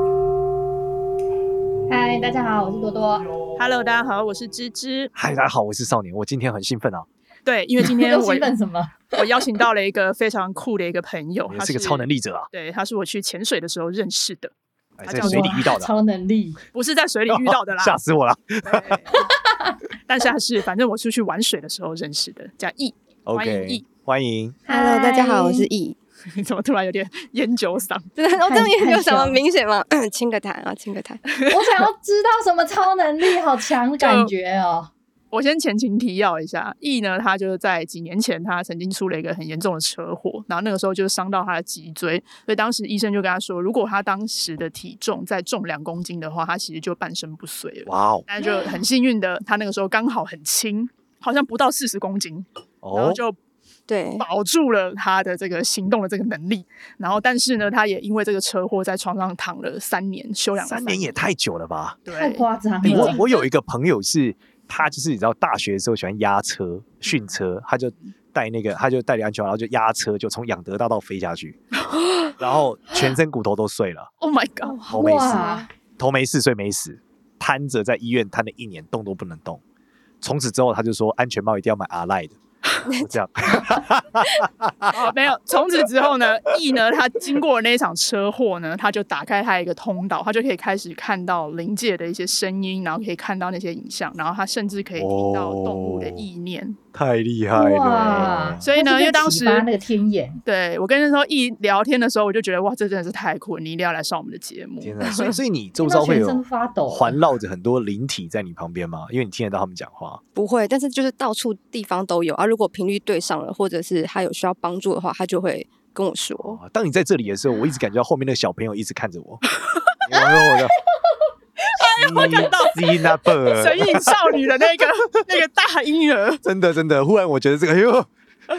嗨，大家好，我是多多。 Hello，大家好，我是芝芝。嗨，大家好，我是少年，我今天很兴奋啊！对，因为今 天又我兴奋什么？我邀请到了一个非常酷的一个朋友，我他是个超能，力者啊，对，他是我去潜水的时候认识的，哎他在叫水里哇遇到的啊，超 能力，不是在水里遇到 的啦。吓死我了。对但是他是反正我出去玩水的时候认识的，叫 E。欢迎 OK，欢迎， Hello，大家好，我是 E 嗨易。怎么突然有点烟酒嗓？ 真的，我这害里有什害么羞明显吗？清个痰啊，清个痰。我想要知道什么超能力，好强的感觉哦！我先前情提要一下，E 呢，他就是在几年前，他曾经出了一个很严重的车祸，然后那个时候就是伤到他的脊椎，所以当时医生就跟他说，如果他当时的体重再重两公斤的话，他其实就半身不遂了。哇哦，但就很幸运的，他那个时候刚好很轻，好像不到四十公斤，然后哦，就对，保住了他的这个行动的这个能力。然后，但是呢，他也因为这个车祸在床上躺了三年，休养了三年也太久了吧？太对，夸张毕欸竟我了，我有一个朋友是，他就是你知道大学的时候喜欢压车训车，他就戴那个他就戴着安全帽，然后就压车，就从养德大道飞 下去，然后全身骨头都碎了， Oh my God！头没事，哇，头没事，所以没死，瘫着在医院瘫了一年，动都不能动。从此之后，他就说安全帽一定要买阿赖的，就这样。哦， 没有。从此之后呢，E 呢，他经过那一场车祸呢，他就打开他一个通道，他就可以开始看到灵界的一些声音，然后可以看到那些影像，然后他甚至可以听到动物的意念。太厉害哇了！所以呢，因为当时他就被启发那个天眼，对我跟那时候一聊天的时候，我就觉得哇，这真的是太酷了，你一定要来上我们的节目。天哪！所以所以你周听到遭会全有身发抖，环绕着很多灵体在你旁边吗？因为你听得到他们讲话。不会，但是就是到处地方都有啊。如果频率对上了，或者是他有需要帮助的话，他就会跟我说。哦，当你在这里的时候，我一直感觉到后面那个小朋友一直看着 我，然后我的，哎看到 See n u b e 神 r 隐少女的那 个那个大婴儿，真的真的，忽然我觉得这个，哎呦，